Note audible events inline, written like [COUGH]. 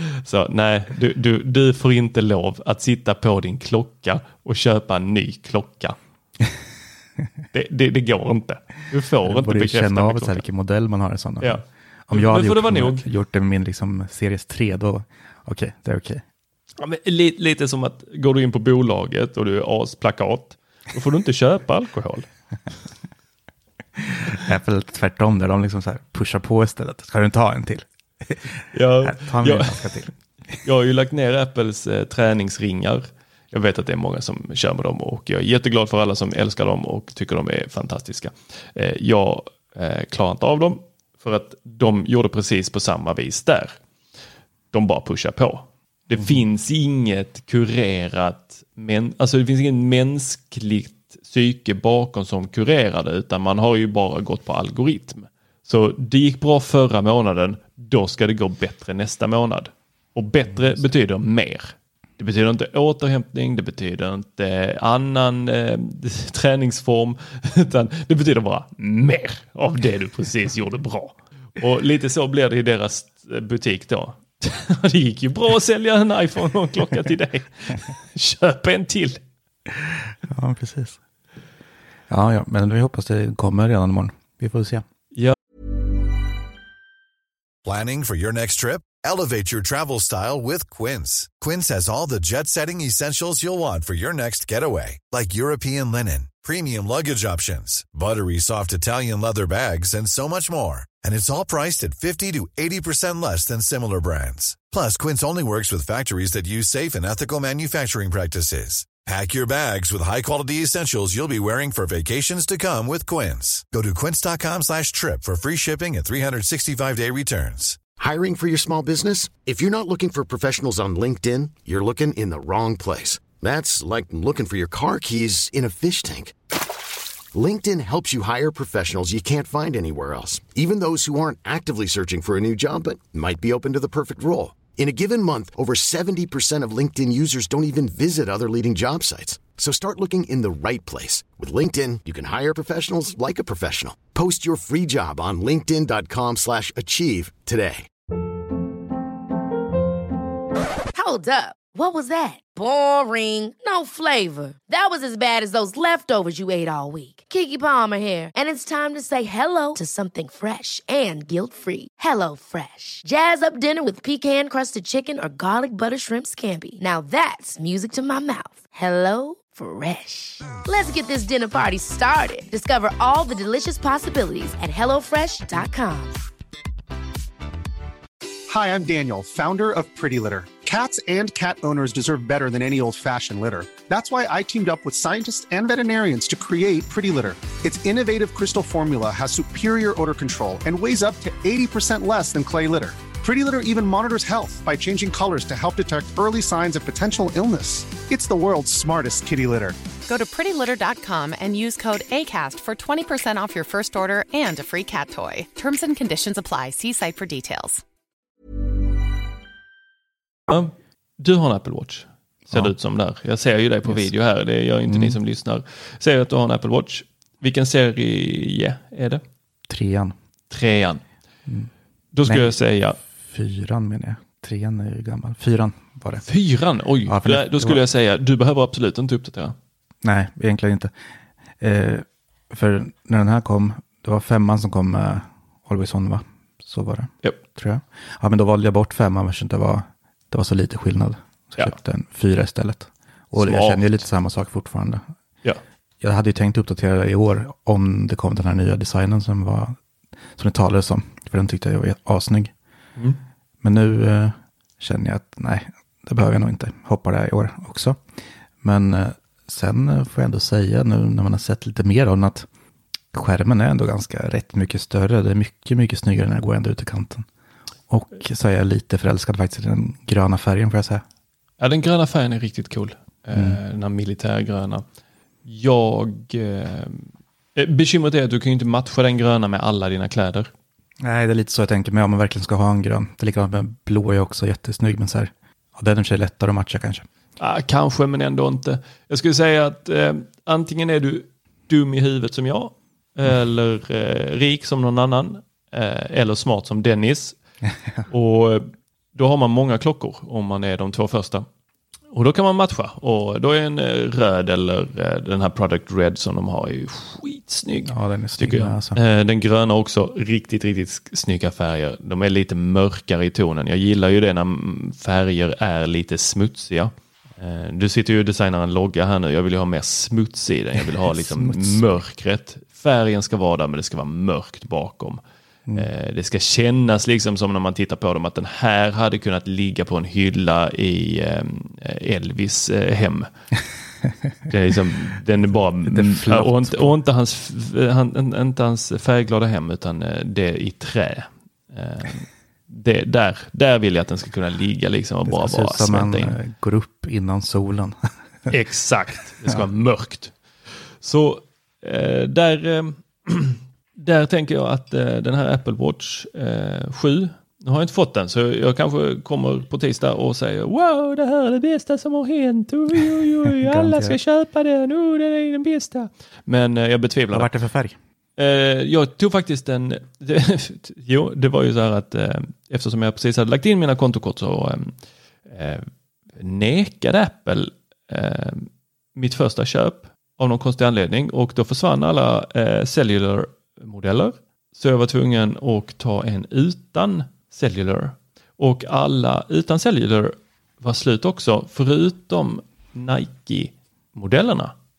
Så nej, du, du, du får inte lov att sitta på din klocka och köpa en ny klocka. [LAUGHS] Det, det, det går inte. Du får Jag inte bekräfta känna av med så vilken modell man har i sådana Ja. Om jag hade gjort, det nog. gjort det med min liksom, Series 3, då okej, det är okej. Ja, men lite, lite som att går du in på bolaget och du är asplakat, då får du inte köpa alkohol. [LAUGHS] Apple är tvärtom, där de liksom så pushar på istället. Ska du inte ha en till? Jag, ta jag, till. [LAUGHS] jag har ju lagt ner Apples eh, träningsringar. Jag vet att det är många som kör med dem och jag är jätteglad för alla som älskar dem och tycker de är fantastiska. Eh, jag eh, klarar inte av dem för att de gjorde precis på samma vis där. De bara pushar på. Det finns inget kurerat, men, alltså det finns inget mänskligt psyke bakom som kurerar det, utan man har ju bara gått på algoritm. Så det gick bra förra månaden, då ska det gå bättre nästa månad. Och bättre betyder mer. Det betyder inte återhämtning, det betyder inte annan eh, [LAUGHS] träningsform, [LAUGHS] utan det betyder bara mer av det du precis gjorde bra. Och lite så blir det i deras eh, butik då. [LAUGHS] Det gick ju bra att sälja en iPhone och en klocka till dig. Köp en till. Ja, precis. Ja, ja, men vi hoppas det kommer redan imorgon. Vi får se. Planning for your next trip? Elevate your travel style with Quince. Quince has all the jet setting essentials you'll want for your next getaway, like European linen, premium luggage options, buttery soft Italian leather bags, and so much more. And it's all priced at 50 to 80% less than similar brands. Plus, Quince only works with factories that use safe and ethical manufacturing practices. Pack your bags with high-quality essentials you'll be wearing for vacations to come with Quince. Go to quince.com slash trip for free shipping and 365-day returns. Hiring for your small business? If you're not looking for professionals on LinkedIn, you're looking in the wrong place. That's like looking for your car keys in a fish tank. LinkedIn helps you hire professionals you can't find anywhere else, even those who aren't actively searching for a new job but might be open to the perfect role. In a given month, over 70% of LinkedIn users don't even visit other leading job sites. So start looking in the right place. With LinkedIn, you can hire professionals like a professional. Post your free job on linkedin.com slash achieve today. Hold up. What was that? Boring. No flavor. That was as bad as those leftovers you ate all week. Kiki Palmer here, and it's time to say hello to something fresh and guilt-free. Hello Fresh. Jazz up dinner with pecan-crusted chicken or garlic butter shrimp scampi. Now that's music to my mouth. Hello Fresh. Let's get this dinner party started. Discover all the delicious possibilities at hellofresh.com. Hi, I'm Daniel, founder of Pretty Litter. Cats and cat owners deserve better than any old fashioned litter. That's why I teamed up with scientists and veterinarians to create Pretty Litter. Its innovative crystal formula has superior odor control and weighs up to 80% less than clay litter. Pretty Litter even monitors health by changing colors to help detect early signs of potential illness. It's the world's smartest kitty litter. Go to prettylitter.com and use code ACAST for 20% off your first order and a free cat toy. Terms and conditions apply. See site for details. Ja, Du har en Apple Watch. Ser Ja. det ut som där. Jag ser ju dig på video här. Det gör inte ni som lyssnar. Ser att du har en Apple Watch. Vilken serie är det? Trean. Trean. Då skulle Nej. jag säga Fyran menar jag. Trean är ju gammal. Fyran var det. fyran. Oj, Ja, det- då skulle var- jag säga du behöver absolut inte uppdatera. Nej, egentligen inte. Eh, för när den här kom, det var femman som kom med Always On va? Så var det, Ja. tror jag. Ja, men då valde jag bort femman eftersom det var, det var så lite skillnad. Så Ja. jag köpte en fyra istället. Och jag Smart. känner ju lite samma sak fortfarande. Ja. Jag hade ju tänkt uppdatera i år om det kom den här nya designen som, var, som det talades om. För den tyckte jag var assnygg. Mm. Men nu eh, känner jag att nej, det behöver jag nog inte. Hoppar det i år också. Men eh, sen eh, får jag ändå säga nu när man har sett lite mer av den att skärmen är ändå ganska rätt mycket större. Det är mycket, mycket snyggare när det går ända ut i kanten. Och så är jag lite förälskad faktiskt i den gröna färgen får jag säga. Ja, den gröna färgen är riktigt cool. Eh, Mm. Den här militärgröna. Jag... Eh, eh, bekymret är att du kan ju inte matcha den gröna med alla dina kläder. Nej, det är lite så jag tänker mig om man verkligen ska ha en grön. Det är likadant med blå är också jättesnygg, men så här, ja, den är i sig lättare att matcha kanske. Ah, kanske, men ändå inte. Jag skulle säga att eh, antingen är du dum i huvudet som jag, eller eh, rik som någon annan, eh, eller smart som Dennis. [LAUGHS] och eh, då har man många klockor om man är de två första. Och då kan man matcha. Och då är en eh, röd eller eh, den här Product Red som de har är ju skitsnygg. Ja, den är snygg alltså. Den gröna också, riktigt, riktigt snygga färger. De är lite mörkare i tonen. Jag gillar ju det när färger är lite smutsiga. Du sitter ju och designar en logga här nu. Jag vill ju ha mer smuts i den. Jag vill ha [LAUGHS] liksom mörkret. Färgen ska vara där men det ska vara mörkt bakom. Mm. Eh, Det ska kännas liksom som när man tittar på dem att den här hade kunnat ligga på en hylla i eh, Elvis eh, hem. [LAUGHS] Det är liksom, den är bara, och, inte, och inte, hans, han, inte hans färgglada hem utan det i trä. Det, där, där vill jag att den ska kunna ligga liksom och Det bara, bara som man smälta in. går upp innan solen. [LAUGHS] Exakt, det ska vara mörkt. Så där, [CLEARS THROAT] där tänker jag att eh, den här Apple Watch eh, 7, nu har jag inte fått den så jag kanske kommer på tisdag och säger wow det här är det bästa som har hänt, oj, oj, oj, [LAUGHS] alla ska köpa den, oh, den är den bästa. Men eh, jag betvivlar Vad det. vart det för färg? Eh, jag tog faktiskt en, [LAUGHS] jo det var ju så här att eh, eftersom jag precis hade lagt in mina kontokort så eh, eh, nekade Apple mitt första köp av någon konstig anledning och då försvann alla eh, cellular-modeller. Så jag var tvungen att ta en utan cellular och alla utan cellular var slut också förutom Nike-modellerna.